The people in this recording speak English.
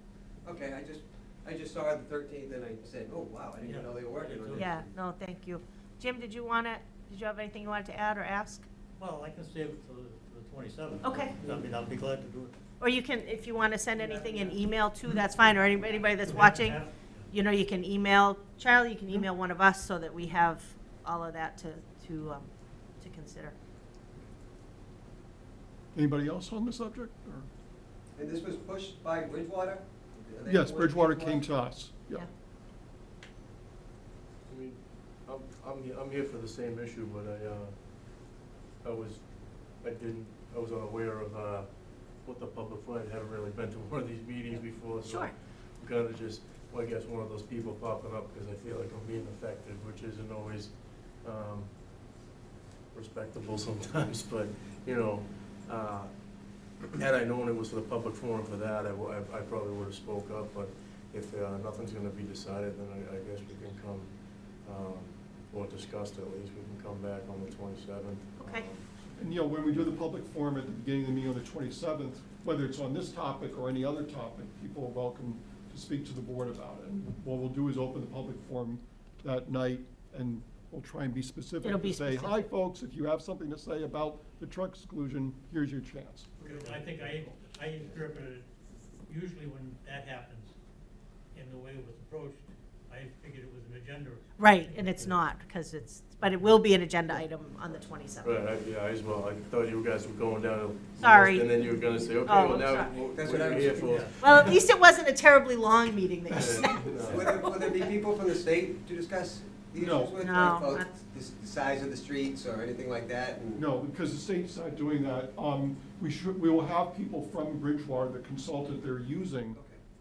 Okay, I just, I just saw the thirteenth and I said, oh, wow, I didn't Yeah. even know they were working on it. yeah, no, thank you. Jim, did you want to, did you have anything you wanted to add or ask? Well, I can save it for the- for the twenty-seventh. Okay. I mean, I'll be glad to do it. Or you can, if you want to send anything in email too, that's fine, or any- anybody that's watching, you know, you can email, Charlie, you can email one of us so that we have all of that to, to, um, to consider. Anybody else on the subject? or- And this was pushed by Bridgewater? Are they Yes, pushing Bridgewater came to us. Yeah. I mean, I'm, I'm, he- I'm here for the same issue, but I, uh, I was, I didn't, I was unaware of, uh, what the public forum, I haven't really been to one of these meetings before, so. Sure. I'm kinda just, well, I guess one of those people popping up, because I feel like I'm being affected, which isn't always, um, respectable sometimes, but, you know, uh, had I known it was for the public forum for that, I, wa- I- I probably would've spoke up, but if, uh, nothing's gonna be decided, then I, I guess we can come, um, or discussed at least, we can come back on the twenty-seventh. Okay. And, you know, when we do the public forum at the beginning of the meeting on the twenty-seventh, whether it's on this topic or any other topic, people are welcome to speak to the board about it. And What we'll do is open the public forum that night, and we'll try and be specific. It'll be and Say, hi, specific. folks, if you have something to say about the truck exclusion, here's your chance. I think I, I interpreted, it usually when that happens, in the way it was approached, I figured it was an agenda. Right, and it's not, because it's, but it will be an agenda item on the twenty-seventh. Right, Um, I, yeah, I as well, I thought you guys were going down. a Sorry. list, And then you were gonna say, okay, Oh, well, now, sorry. what That's what what I are you was here thinking, for? Well, at least it wasn't a terribly long meeting that you Yeah, said. no. Will there, will there be people from the state to discuss the No. issues with? No, like, about that's- The s- the size of the streets or anything like that? and- No, because the state's not doing that. Um, we should, we will have people from Bridgewater, the consultant they're using, Okay.